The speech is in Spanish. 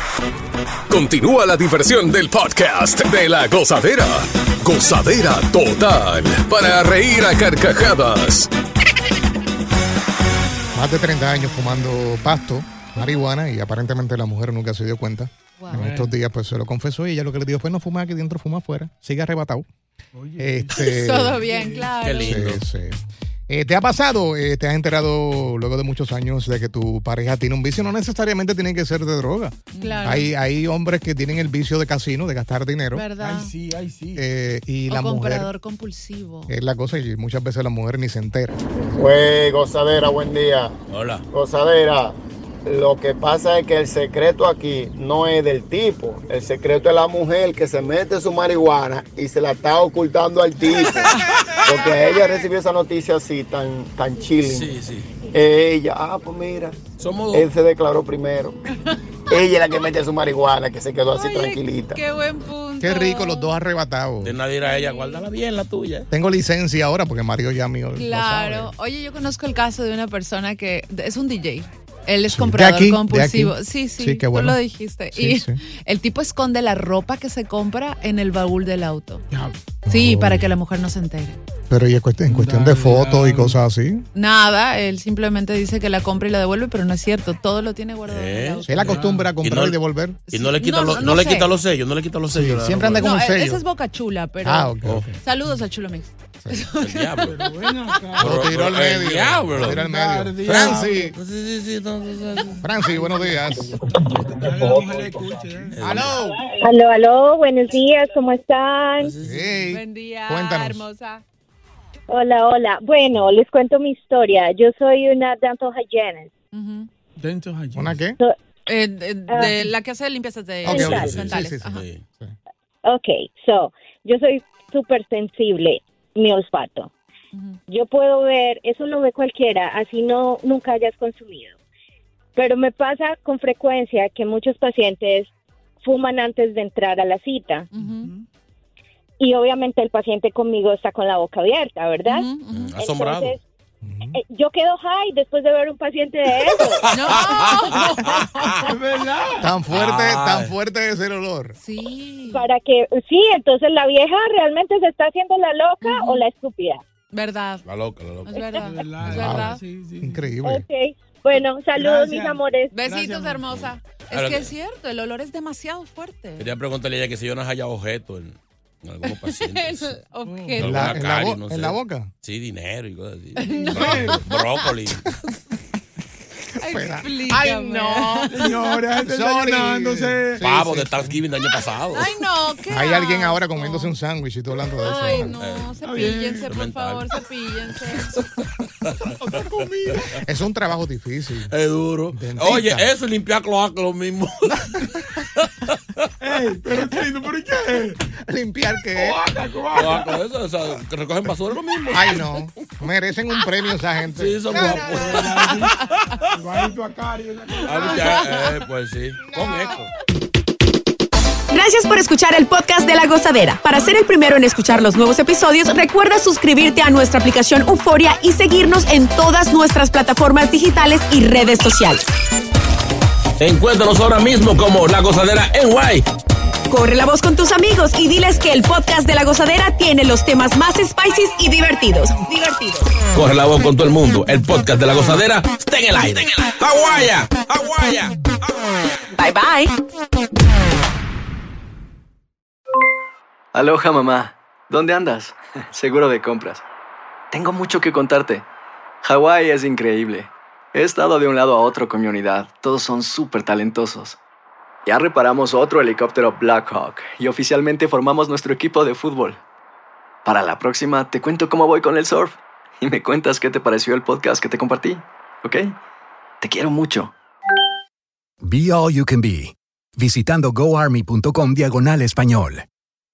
Continúa la diversión del podcast de la gozadera. Gozadera total. Para reír a carcajadas. Más de 30 años fumando pasto, marihuana, y aparentemente la mujer nunca se dio cuenta. En estos días, pues se lo confesó y ella lo que le dijo pues no fuma aquí dentro, fuma afuera. Sigue arrebatado. Este, Todo bien, claro. Qué lindo. Sí, sí. Eh, ¿Te ha pasado? eh, ¿Te has enterado luego de muchos años de que tu pareja tiene un vicio? No necesariamente tiene que ser de droga. Claro. Hay, hay hombres que tienen el vicio de casino, de gastar dinero. ¿Verdad? Ay, sí, ay, sí. Eh, y o la comprador mujer compulsivo. es la cosa y muchas veces la mujer ni se entera. Güey, Pues, gozadera, buen día. Hola. Gozadera, lo que pasa es que el secreto aquí no es del tipo. El secreto es la mujer que se mete su marihuana y se la está ocultando al tipo. Porque ella recibió esa noticia así, tan, tan chilling. Sí, sí. Ella, ah, pues mira. Somos Él se declaró primero. Ella es la que mete su marihuana, que se quedó así tranquilita. Qué buen punto. Qué rico, los dos arrebatados. De nadie era ella, guárdala bien la tuya. Tengo licencia ahora porque Mario ya mío. lo Claro. Oye, yo conozco el caso de una persona que es un DJ Él es comprador aquí, de compulsivo. aquí. Sí, sí, Sí, qué tú bueno. lo dijiste. Sí, y sí. el tipo esconde la ropa que se compra en el baúl del auto. Sí, para que la mujer no se entere. Pero y es cuest- en cuestión de fotos y cosas así. Nada, él simplemente dice que la compra y la devuelve, pero no es cierto. Todo lo tiene guardado. en el auto. Él acostumbra a comprar y, devolver. Y ¿Eh? no le quita, No, los- no, no, no le sé. quita los sellos, no le quita los sellos. la siempre anda ropa. con No, el eh, sello. esa es Boca Chula, pero. Ah, ok, ok. Saludos a Chulo Mix. Lo tiró al El medio. diablo. Lo tiró al medio. Francis. Francis, buenos días. Aló. Aló, aló, buenos días, ¿cómo están? Buen día, hermosa. Hola, hola. Bueno, les cuento mi historia. Yo soy una dental hygienist. Dentro allí. ¿Una qué? Eh, de, Ah, de la que hace limpiezas de Ok, ok, de sí, sí, dentales. sí, sí, Ajá. Ok, so, yo soy súper sensible, mi olfato. Yo puedo ver, eso lo ve cualquiera, así no nunca hayas consumido. Pero me pasa con frecuencia que muchos pacientes fuman antes de entrar a la cita. Y obviamente el paciente conmigo está con la boca abierta, ¿verdad? Asombrado. Entonces, eh, yo quedo high después de ver un paciente de eso. Tan fuerte, Ay. tan fuerte es el olor. Para que, sí, entonces la vieja realmente se está haciendo la loca o la estúpida. Verdad. La loca, la loca. Es verdad. Es Wow. verdad. Increíble. Ok, bueno, saludos mis amores. Besitos, hermosa. Es Ahora- que es cierto, el olor es demasiado fuerte. Quería preguntarle a ella que si yo no hallado objetos en, en algunos pacientes. El objeto. En la- en la bo- en la boca? Sí, dinero y cosas así. No. Brócoli. Ay, no. Señora, desayunándose. Pavo de Thanksgiving del año pasado. Ay, no, qué. Hay alguien ahora comiéndose un sándwich y estoy hablando de eso. Ay, no, Está cepíllense, bien. por Mental. favor, cepíllense. Es un trabajo difícil. Es duro. Oye, eh, eso es limpiar cloaca lo mismo. pero qué, no, pero qué. Limpiar qué. Cloaca, eso, o sea, que recogen basura lo mismo. Ay, no. Merecen un premio esa gente. Sí, son guapos. Igualito a Cari. Ah, ya, eh, pues sí. Con eco. Gracias por escuchar el podcast de La Gozadera. Para ser el primero en escuchar los nuevos episodios, recuerda suscribirte a nuestra aplicación Euforia y seguirnos en todas nuestras plataformas digitales y redes sociales. Encuéntranos ahora mismo como La Gozadera en Guay. Corre la voz con tus amigos y diles que el podcast de La Gozadera tiene los temas más spicy y divertidos. Divertidos. Corre la voz con todo el mundo. El podcast de La Gozadera está en el aire. ¡Aguaya! Bye bye. Aloha mamá, ¿dónde andas? Seguro de compras. Tengo mucho que contarte. Hawái es increíble. He estado de un lado a otro con mi unidad. Todos son súper talentosos. Ya reparamos otro helicóptero Blackhawk y oficialmente formamos nuestro equipo de fútbol. Para la próxima te cuento cómo voy con el surf y me cuentas qué te pareció el podcast que te compartí, ¿ok? Te quiero mucho. Be All You Can Be. Visitando goarmy.com diagonal español.